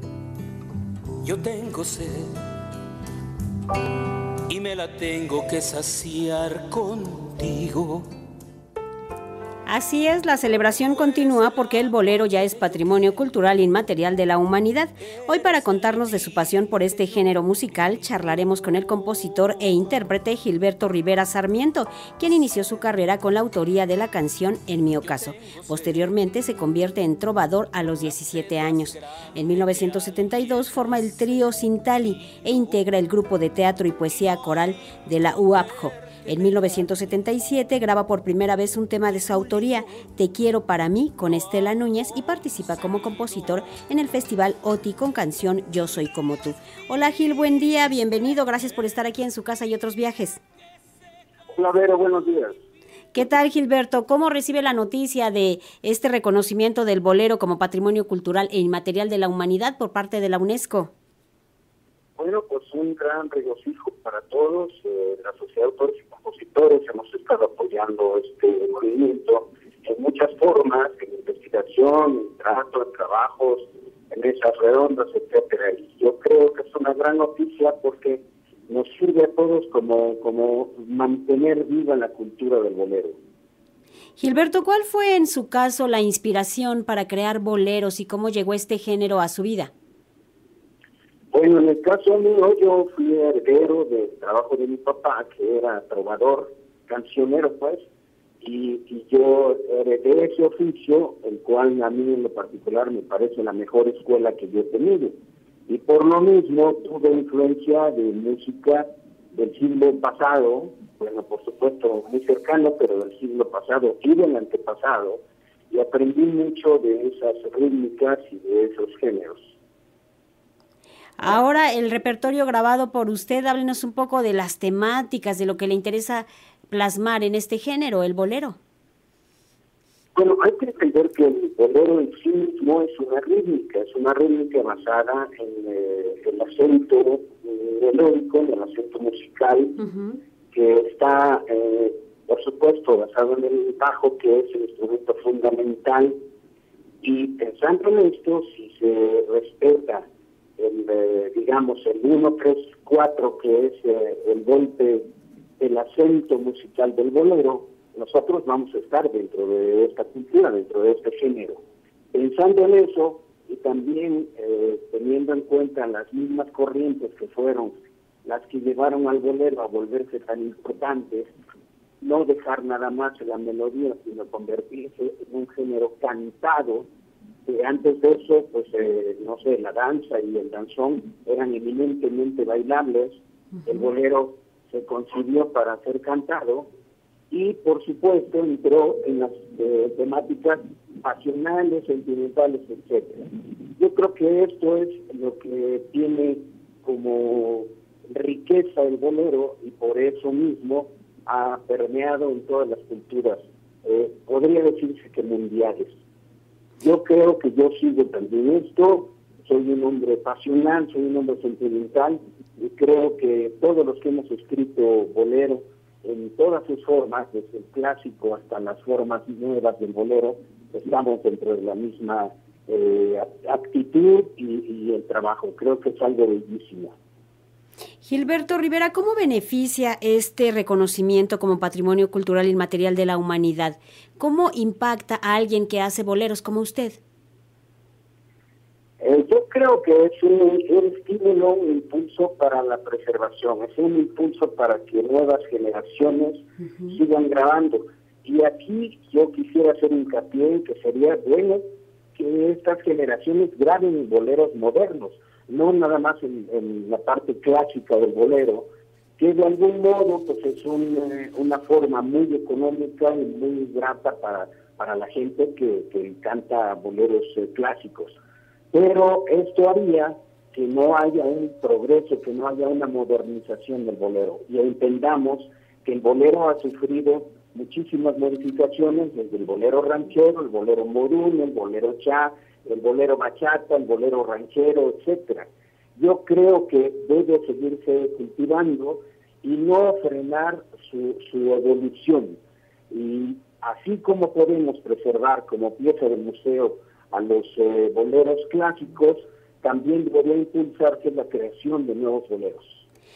yo tengo sed y me la tengo que saciar contigo. Así es, la celebración continúa porque el bolero ya es patrimonio cultural inmaterial de la humanidad. Hoy para contarnos de su pasión por este género musical, charlaremos con el compositor e intérprete Gilberto Rivera Sarmiento, quien inició su carrera con la autoría de la canción En mi ocaso. Posteriormente se convierte en trovador a los 17 años. En 1972 forma el trío Sintali e integra el grupo de teatro y poesía coral de la UAPJO. En 1977 graba por primera vez un tema de su autoría, Te quiero para mí, con Estela Núñez y participa como compositor en el Festival OTI con canción Yo soy como tú. Hola Gil, buen día, bienvenido, gracias por estar aquí en su casa y otros viajes. Hola Vero, buenos días. ¿Qué tal Gilberto? ¿Cómo recibe la noticia de este reconocimiento del bolero como patrimonio cultural e inmaterial de la humanidad por parte de la UNESCO? Bueno, pues un gran regocijo para todos. Eh, la Sociedad de Autores y Compositores hemos estado apoyando este movimiento en muchas formas, en investigación, en trato, en trabajos, en mesas redondas, etcétera. Y yo creo que es una gran noticia porque nos sirve a todos como, como mantener viva la cultura del bolero. Gilberto, ¿cuál fue en su caso la inspiración para crear boleros y cómo llegó este género a su vida? Bueno, en el caso mío, yo fui heredero del trabajo de mi papá, que era trovador, cancionero, pues, y, yo heredé ese oficio, el cual a mí en lo particular me parece la mejor escuela que yo he tenido. Y por lo mismo tuve influencia de música del siglo pasado, bueno, por supuesto muy cercano, pero del siglo pasado y del antepasado, y aprendí mucho de esas rítmicas y de esos géneros. Ahora el repertorio grabado por usted, háblenos un poco de las temáticas, de lo que le interesa plasmar en este género, el bolero. Bueno, hay que entender que el bolero en sí mismo es una rítmica, es una rítmica basada en eh, el acento melódico, en el acento musical, que está, eh, por supuesto, basado en el bajo, que es el instrumento fundamental. Y pensando en esto, si se respeta el, eh, digamos, el 1, 3, 4, que es eh, el golpe, el acento musical del bolero, nosotros vamos a estar dentro de esta cultura, dentro de este género. Pensando en eso y también eh, teniendo en cuenta las mismas corrientes que fueron las que llevaron al bolero a volverse tan importantes, no dejar nada más la melodía, sino convertirse en un género cantado antes de eso, pues, eh, no sé, la danza y el danzón eran eminentemente bailables, el bolero se concibió para ser cantado y, por supuesto, entró en las eh, temáticas pasionales, sentimentales, etcétera. Yo creo que esto es lo que tiene como riqueza el bolero y por eso mismo ha permeado en todas las culturas, eh, podría decirse que mundiales. Yo creo que yo sigo también esto, soy un hombre pasional, soy un hombre sentimental y creo que todos los que hemos escrito bolero en todas sus formas, desde el clásico hasta las formas nuevas del bolero, estamos dentro de la misma eh, actitud y el trabajo. Creo que es algo bellísimo. Gilberto Rivera, ¿cómo beneficia este reconocimiento como patrimonio cultural inmaterial de la humanidad? ¿Cómo impacta a alguien que hace boleros como usted? Eh, yo creo que es un, estímulo, un impulso para la preservación, es un impulso para que nuevas generaciones sigan grabando. Y aquí yo quisiera hacer hincapié en que sería bueno que estas generaciones graben boleros modernos, no nada más en, la parte clásica del bolero, que de algún modo pues es eh, una forma muy económica y muy grata para, para la gente que, que canta boleros eh, clásicos. Pero esto haría que no haya un progreso, que no haya una modernización del bolero. Y entendamos que el bolero ha sufrido muchísimas modificaciones, desde el bolero ranchero, el bolero morún, el bolero cha, el bolero bachata, el bolero ranchero, etcétera. Yo creo que debe seguirse cultivando y no frenar su, su evolución. Y así como podemos preservar como pieza del museo a los eh, boleros clásicos, también debería impulsarse la creación de nuevos boleros.